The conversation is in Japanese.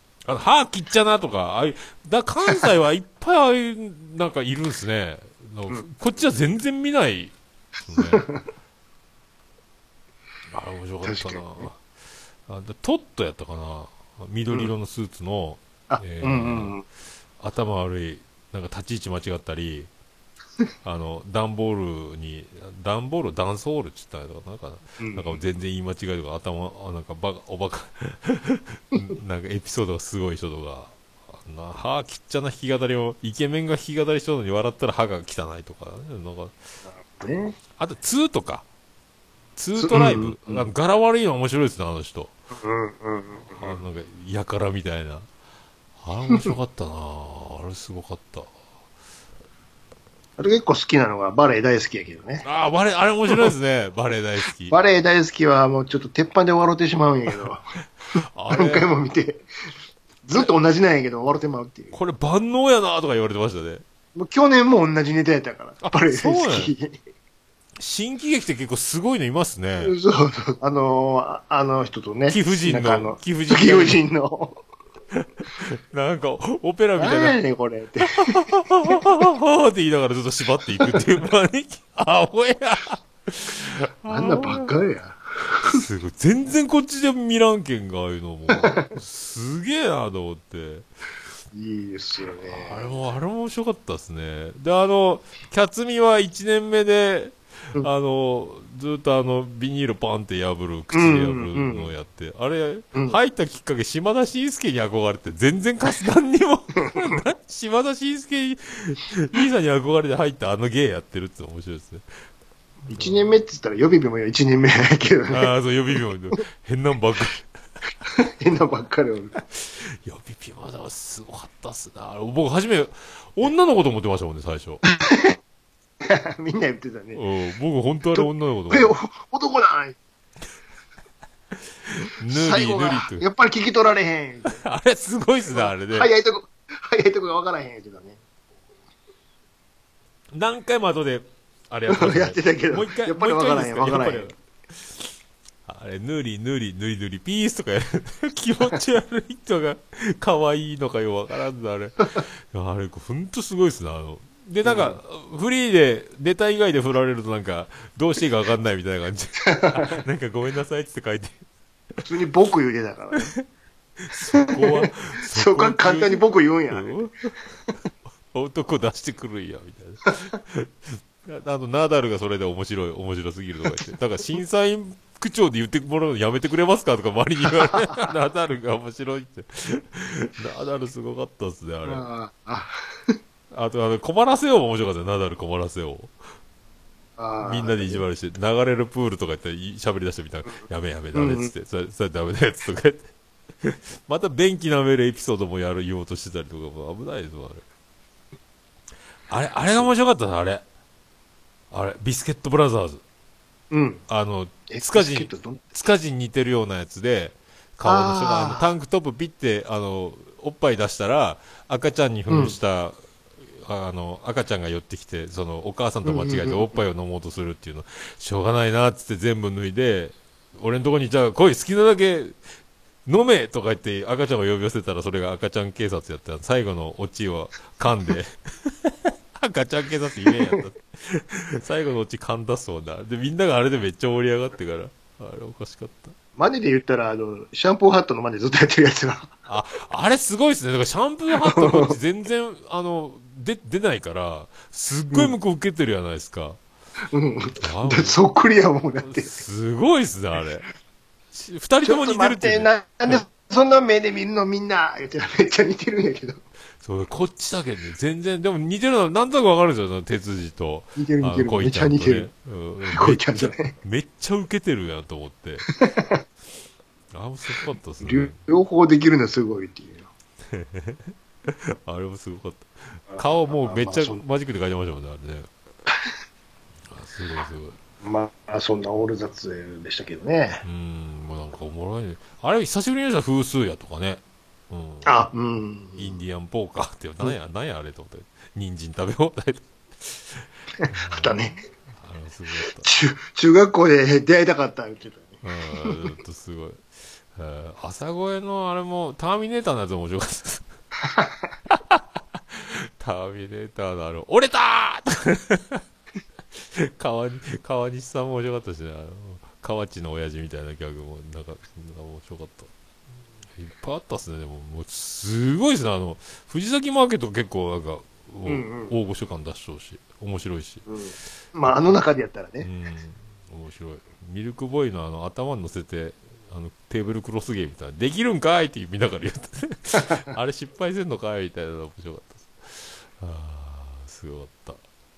あの、歯切っちゃなとか、ああいう、だ関西はいっぱいああいう、なんかいるんですね。のこっちは全然見ない、ね。 あれ面白かったな確か。あでトットやったかな。緑色のスーツの、あ、えーうんうんうん。頭悪い、なんか立ち位置間違った り、あの、段ボールに、段ボール、ダンソールって言ったのかななんかうんなんか全然言い間違いとか、頭、あなんかバカ、おバカ、 なんかエピソードがすごい人とか、あんな歯きっちゃな弾き語りを、イケメンが弾き語りしたのに笑ったら歯が汚いとか、ね、なんか、ねあと、ツーとか、ツートライブ、うんあの柄悪いの面白いですね、あの人。うんうんうん。あのなんか、やからみたいな。あれ面白かったなあれすごかった。あと結構好きなのがバレエ大好きやけどね。ああ、バレー、あれ面白いですね。バレー大好き。バレエ大好きはもうちょっと鉄板で笑ってしまうんやけど、あ何回れ、も見て、ずっと同じなんやけど笑ってまうっていう。これ万能やなとか言われてましたね。もう去年も同じネタやったから、あバレエ大好き。新喜劇って結構すごいのいますね。そうそう、あのーああの人とね。貴婦人のなんかあの貴貴婦婦人人のの。なんか、オペラみたいな何やねんこれって。ははははって言いながらずっと縛っていくっていうマネキン。あ、おや。あんなばっかりや。すごい。全然こっちで見らんけんが、ああいうのも。すげえなと思って。いいですよね。あれも、あれも面白かったですね。で、あの、キャツミは1年目で、あうんの、ずっとあの、ビニールパンって破る、口で破るのをやって、あれ、うん入ったきっかけ、島田紳介に憧れて、全然かす何にも、 島田紳介に、兄さんに憧れて入ったあの芸やってるって面白いですね。一年目って言ったら予備日も一年目やけどね。ああ、そう、予備病の、変なんばっかり。変なばっかりおる。 予備ピマだすごかったっすな。あれ僕、初め、女の子と思ってましたもんね、最初。 みんな言ってたね。うん、僕、本当あれ女の子と思っこてれ。お男なんぬり 最後がぬりやっぱり聞き取られへん。と。 あれすごいっすね、あれね。早いとこ、早いとこがわからへんけどね。何回も後で、あれやったことないやってたけどもう一回、やっぱりもう一回わからんよわからんよいいですやっぱりあれ、ぬりぬりぬりぬりピースとかやる。 気持ち悪い人が可愛いのかよ、わからんぞ、あ れ。いやあれ、ほんとすごいっすな、あの。で、なんか、フリーで、出た以外で振られるとなんか、どうしていいかわかんないみたいな 感じ。なんかごめんなさいっつって書いて。普通に僕言うてたからね。そこは、そこは簡単に僕言うんや。 男出してくるんや、みたいな。あの、ナダルがそれで面白い、面白すぎるとか言って。だから審査員口調で言ってもらうのやめてくれますかとか周りに言われて。 ナダルが面白いって。ナダルすごかったっすね、あれ。あああと、あの、困らせようも面白かったよ、ナダル困らせよう。ああみんなで意地悪して、流れるプールとか言って喋り出してみたら、やめやめ、ダメっつって、それ、それダメなやつとか言って。 また便器舐めるエピソードもやる、言おうとしてたりとか、もう危ないですわ、あれ。あれ、あれが面白かったな、あれ。あれ、ビスケットブラザーズ。うん。あの、つカかジじンん、つかじん似てるようなやつで、顔の人があーあのタンクトップピッて、あの、おっぱい出したら、赤ちゃんに扮した、あの、赤ちゃんが寄ってきて、その、お母さんと間違えうんうてんうんおっぱいを飲もうとするっていうの、しょうがないな、つって全部脱いで、俺のとこに、じゃあ来い、好きなだけ、飲めとか言って赤ちゃんを呼び寄せたらそれが赤ちゃん警察やった最後のオチは噛ん で赤ちゃん警察言えんやった最後のオチ噛んだそうなでみんながあれでめっちゃ盛り上がってからあれおかしかったマネで言ったら、あの、シャンプーハットのマネずっとやってるや つが。ああれすごいですねだからシャンプーハットこっち全然あので出ないからすっごい向こう受けてるじゃないですか、うん。あそっくりやもんだって。すごいですねあれし二人ちとょもっと似てる待っっていて、うねななんでそんな目で見るのみんな言ってめっちゃ似てるんやけど。そうこっちだけね全然でも似てるのはなんとなくわかるんですよ手筋と似てる似てあのる。こめっいちちゃゃん似とてねる。うんこめっいちゃんちとゃね。めっちゃウケてるやんと思ってあ れもすごかったっすね両方できるのすごいっていう。あれもすごかった顔もうめっちゃまあそんマジックで描いてましたもんねあれねあすごいすごいまあ、そんなオールザッツでしたけどね。うんもうなんかおもろいねあれ久しぶりに見ました風数やとかねうんあ、うん。インディアンポーカーって何や何やあれと思って人参食べ放題あったね。あれもすごかった中、中学校で出会いたかったみたいな。うん、ちょっとすごい。えー朝声のあれも、ターミネーターのやつも面白かったです。ターミネーターのあれ、折れたー川に川西さんも面白かったしね、あの河内の親父みたいなギャグも、なんか、なんか面白かった。いっぱいあったっすね、でも、もうすごいですね、あの、藤崎マーケット結構なんか、もううんうん大御所感出しそうし、面白いし。うん。まあ、あの中でやったらね。うん、面白いミルクボーイのあの頭に乗せてあのテーブルクロスゲームみたいなできるんかいって見ながら言ってあれ失敗せんのかいみたいなの面白かったですあーすごかった